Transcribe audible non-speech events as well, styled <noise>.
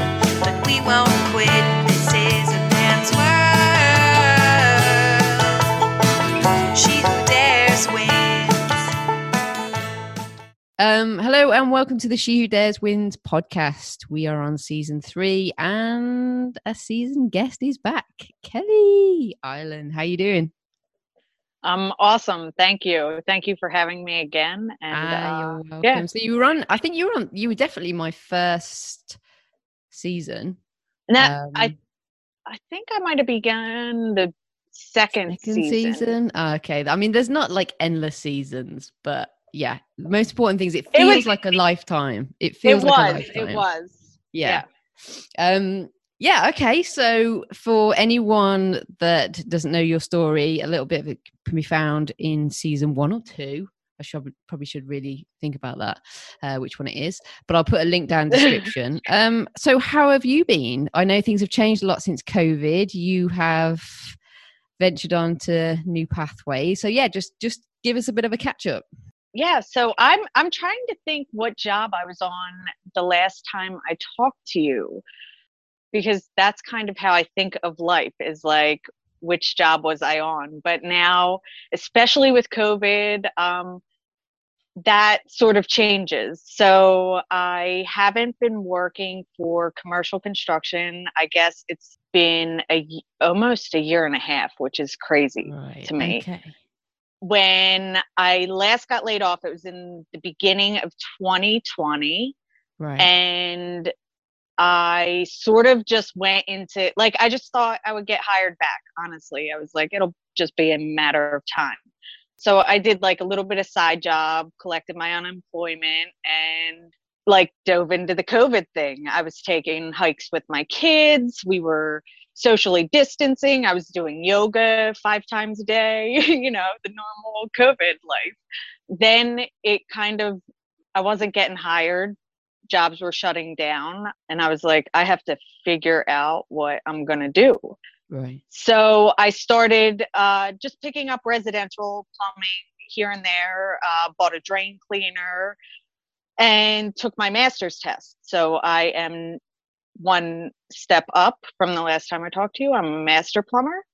but we won't quit. This is a man's world. She who dares wins. Um, hello and welcome to the She Who Dares Wins podcast. We are on season three, and a season guest is back, Kelly Ireland. How you doing? Um, awesome. Thank you. Thank you for having me again. And ah, uh, you're welcome. yeah. So you were on. I think you were on. You were definitely my first season. now I, Um, I think I might have begun the second, second season. Ah, okay. I mean, there's not like endless seasons, but yeah, the most important thing is it It feels was- like a lifetime. It It feels was. like a lifetime. It was. yeah. Um yeah, okay. So for anyone that doesn't know your story, a little bit of it can be found in season one or two. I should probably should really think about that, uh, which one it is. But I'll put a link down in the description. <laughs> um, so how have you been? I know things have changed a lot since COVID. You have ventured on to new pathways. So yeah, just just give us a bit of a catch up. Yeah. So I'm I'm trying to think what job I was on the last time I talked to you, because that's kind of how I think of life is like which job was I on. But now, especially with COVID, um, that sort of changes. So I haven't been working for commercial construction. I guess it's been a almost a year and a half, which is crazy Right. to me. Okay. when I last got laid off, it was in the beginning of 2020. Right. And I sort of just went into like, I just thought I would get hired back. Honestly, I was like, it'll just be a matter of time. So I did like a little bit of side job, collected my unemployment, and like dove into the COVID thing. I was taking hikes with my kids. We were socially distancing. I was doing yoga five times a day, <laughs> you know, the normal COVID life. Then it kind of, I wasn't getting hired. Jobs were shutting down. And I was like, I have to figure out what I'm going to do. right. So I started uh, just picking up residential plumbing here and there, uh, bought a drain cleaner, and took my master's test. So I am one step up from the last time I talked to you. I'm a master plumber,